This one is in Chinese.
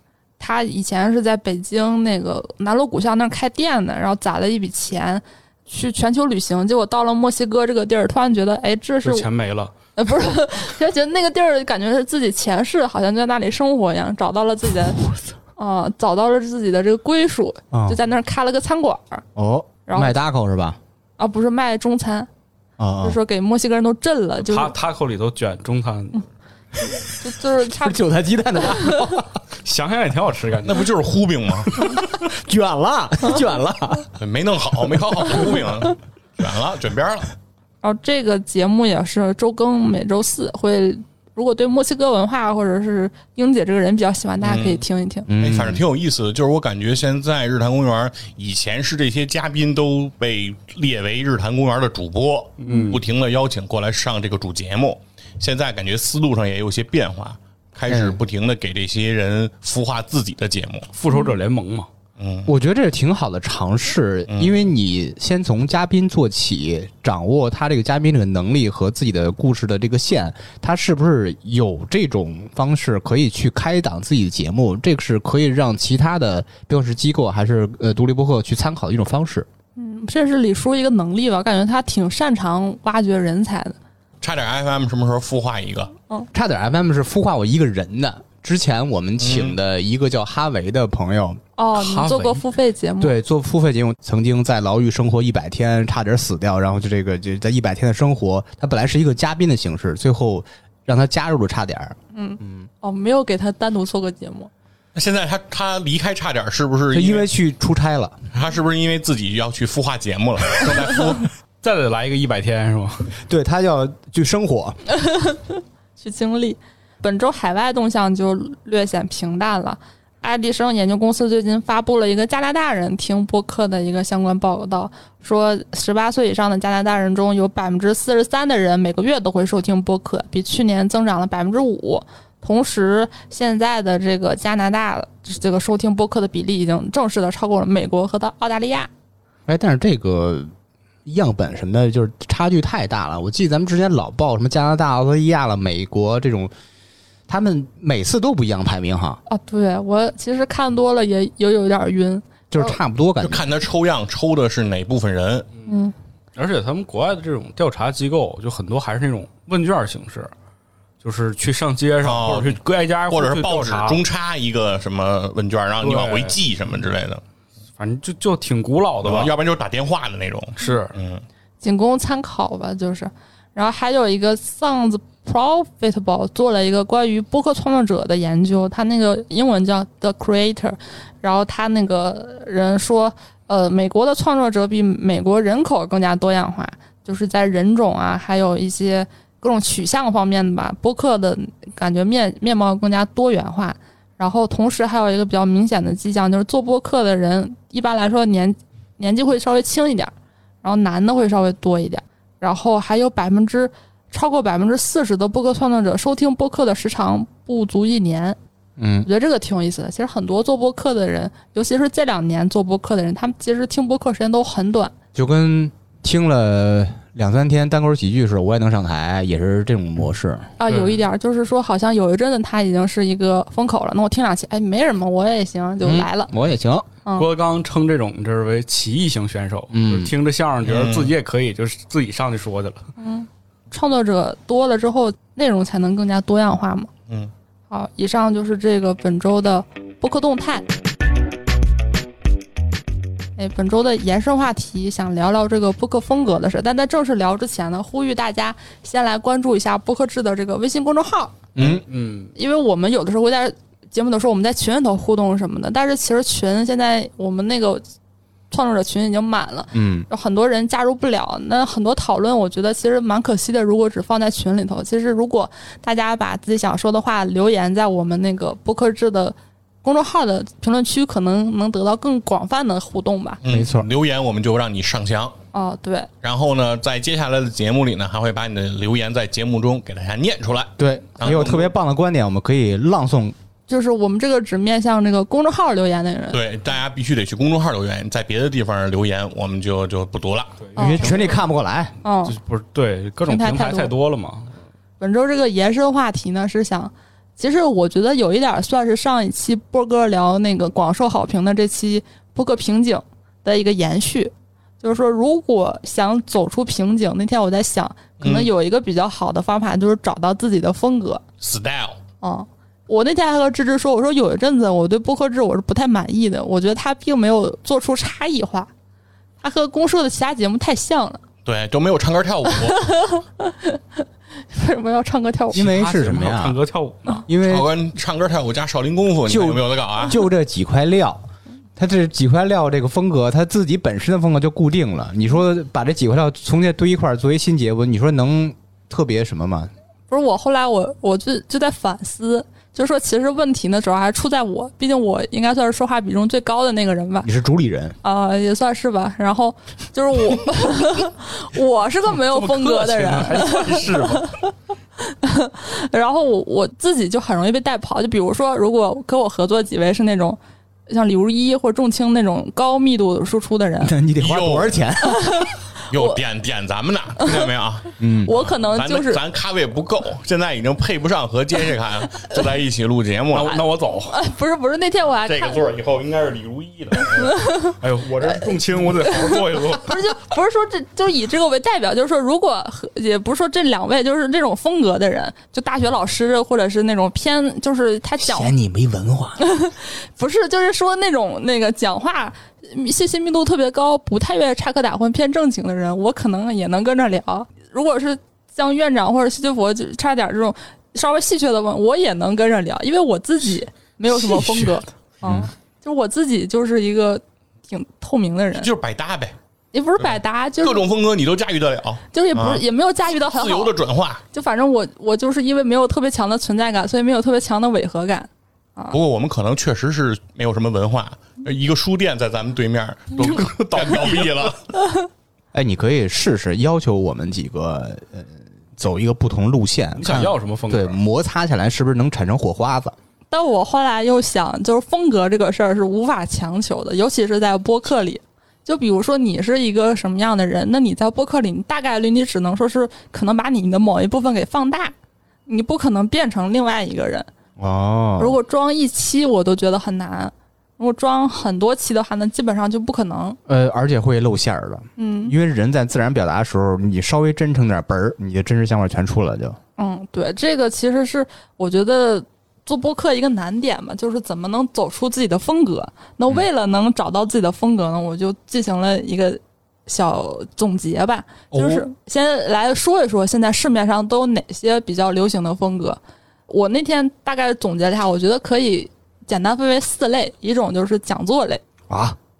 她以前是在北京那个南锣鼓巷那儿开店的，然后攒了一笔钱，去全球旅行，结果到了墨西哥这个地儿，突然觉得，哎，这是这我钱没了，呃，不是，就觉得那个地儿感觉是自己前世好像就在那里生活一样，找到了自己的， 啊、找到了自己的这个归属，啊就在那儿开了个餐馆儿哦，然后卖 taco 是吧？啊，不是卖中餐，啊就啊是，说给墨西哥人都震了，就是他他口里头卷中餐，就就是差不 不是韭菜鸡蛋的 想想也挺好吃，感觉那不就是呼饼吗？卷了，哦卷了。没弄好，没搞好呼饼，卷了，卷边了。然后这个节目也是周更，每周四会。如果对墨西哥文化或者是英姐这个人比较喜欢，大家可嗯以听一听。哎，反正挺有意思的，就是我感觉现在日坛公园以前是这些嘉宾都被列为日坛公园的主播，嗯，不停的邀请过来上这个主节目。现在感觉思路上也有些变化，开哎始不停的给这些人孵化自己的节目。嗯复仇者联盟嘛，我觉得这是挺好的尝试，因为你先从嘉宾做起，掌握他这个嘉宾这个能力和自己的故事的这个线，他是不是有这种方式可以去开档自己的节目？这个是可以让其他的，不管是机构还是呃独立播客去参考的一种方式。这是李叔一个能力吧，我感觉他挺擅长挖掘人才的。差点 FM 什么时候孵化一个？差点 FM 是孵化我一个人的。之前我们请的一个叫哈维的朋友，哦，你们做过付费节目？对，做付费节目，曾经在牢狱生活一百天，差点死掉，然后就这个就在一百天的生活，他本来是一个嘉宾的形式，最后让他加入了差点儿，哦，没有给他单独做过节目。那现在他他离开差点，是不就是因为去出差了。他是不是因为自己要去孵化节目 了？正在孵，再得来一个一百天是吗？对他要去生活，去经历。本周海外动向就略显平淡了。爱迪生研究公司最近发布了一个加拿大人听播客的一个相关报道，说十八岁以上的加拿大人中有百分之四十三的人每个月都会收听播客，比去年增长了百分之五。同时，现在的这个加拿大这个收听播客的比例已经正式的超过了美国和到澳大利亚。哎，但是这个样本什么的，就是差距太大了。我记得咱们之前老报什么加拿大、澳大利亚了、美国这种，他们每次都不一样排名哈，哦，对我其实看多了也也有点晕。就是差不多感就觉。看他抽样抽的是哪部分人。 而且他们国外的这种调查机构，就很多还是那种问卷形式，就是去上街上，哦或者去各挨家，或者去是调报纸查中插一个什么问卷，让你往回寄什么之类的，反正就就挺古老的对吧吧？？要不然就是打电话的那种。是嗯，仅供参考吧，就是。然后还有一个 Sounds Profitable 做了一个关于播客创作者的研究，他那个英文叫 The Creator，然后他那个人说，呃，美国的创作者比美国人口更加多样化，就是在人种啊，还有一些各种取向方面吧，播客的感觉面面貌更加多元化。然后同时还有一个比较明显的迹象，就是做播客的人一般来说年年纪会稍微轻一点儿，然后男的会稍微多一点，然后还有百分之超过百分之四十的播客创作者收听播客的时长不足一年，嗯我，觉得这个挺有意思的。其实很多做播客的人，尤其是这两年做播客的人，他们其实听播客时间都很短。就跟听了两三天单口喜剧似的，我也能上台，也是这种模式。啊，对有一点儿就是说，好像有一阵子他已经是一个风口了。那我听两期，哎，没什么，我也行，就来了。嗯我也行。嗯郭德纲称这种就是为奇异型选手，嗯就是听着相声觉得自己也可以，就是自己上去说去了。创作者多了之后，内容才能更加多样化嘛。嗯，好，以上就是这个本周的播客动态。哎，本周的延伸话题想聊聊这个播客风格的事，但在正式聊之前呢，呼吁大家先来关注一下播客制的这个微信公众号，嗯，嗯，因为我们有的时候会在节目的时候我们在群里头互动什么的，但是其实群现在我们那个创作者群已经满了，嗯，有很多人加入不了，那很多讨论我觉得其实蛮可惜的。如果只放在群里头，其实如果大家把自己想说的话留言在我们那个播客制的公众号的评论区，可能能得到更广泛的互动吧。没错嗯留言我们就让你上墙。哦，对，然后呢，在接下来的节目里呢，还会把你的留言在节目中给大家念出来。对，也有特别棒的观点，我们可以朗诵。就是我们这个只面向这个公众号留言的人。对，大家必须得去公众号留言，在别的地方留言我们就就不读了。因哎为群里看不过来，嗯就，是不是对各种哦平台平太台多太多了嘛？本周这个延伸话题呢是想，其实我觉得有一点算是上一期波哥聊那个广受好评的这期播客瓶颈的一个延续。就是说，如果想走出瓶颈，那天我在想，可能嗯有一个比较好的方法，就是找到自己的风格。 style，嗯，我那天还和芝芝说，我说有一阵子我对播客制我是不太满意的，我觉得它并没有做出差异化，它和公社的其他节目太像了。 对，都没有唱歌跳舞，为什么要唱歌跳舞？因为是什么唱呀？歌跳舞呢？因为超哥唱歌跳舞加少林功夫，你就们有没有得搞啊？就这几块料，它这几块料这个风格，它自己本身的风格就固定了。你说把这几块料重新堆一块儿作为新节目，你说能特别什么吗？不是我后来我我就就在反思，就是说其实问题呢主要还出在我，毕竟我应该算是说话比重最高的那个人吧。你是主理人，啊、也算是吧。然后就是我， 我是个没有风格的人，还算是吧。 然后我我自己就很容易被带跑。就比如说，如果跟我合作几位是那种像刘一或者仲青那种高密度输出的人，那你得花多少钱？有点点咱们呢，听见没有啊？嗯，我可能咱就是咱咖位不够，现在已经配不上和杰西卡坐在一起录节目那 我了。那我走。不是不是那天我还这看个座儿以后应该是李如一的，哎呦，我这是重轻，我得好好坐一坐。不是就 不是说这就是以这个为代表，就是说如果 和也不是说这两位就是这种风格的人，就大学老师或者是那种偏就是他讲你没文化，不是就是说那种那个讲话嗯信息密度特别高，不太愿意插科打诨、偏正经的人，我可能也能跟着聊。如果是像院长或者西西佛，就差点这种稍微戏谑的问，我也能跟着聊，因为我自己没有什么风格戏啊，就我自己就是一个挺透明的人，就是百搭呗，也不是百搭，就是各种风格你都驾驭得了，就是也不是、啊也没有驾驭到很自由好的，转化。就反正我我就是因为没有特别强的存在感，所以没有特别强的违和感。不过我们可能确实是没有什么文化，一个书店在咱们对面都 倒倒 闭了。哎，你可以试试要求我们几个呃走一个不同路线，你想看要什么风对格？摩擦起来是不是能产生火花子？但我后来又想，就是风格这个事儿是无法强求的，尤其是在播客里。就比如说你是一个什么样的人，那你在播客里，你大概率你只能说是可能把你的某一部分给放大，你不可能变成另外一个人。哦如果装一期我都觉得很难，如果装很多期的话，那基本上就不可能。呃，而且会露馅儿的，嗯因为人在自然表达的时候，你稍微真诚点儿，本儿你的真实想法全出来就。嗯，对，这个其实是我觉得做播客一个难点嘛，就是怎么能走出自己的风格。那为了能找到自己的风格呢，我就进行了一个小总结吧，就是先来说一说现在市面上都有哪些比较流行的风格。我那天大概总结了一下，我觉得可以简单分为四类，一种就是讲座类，啊，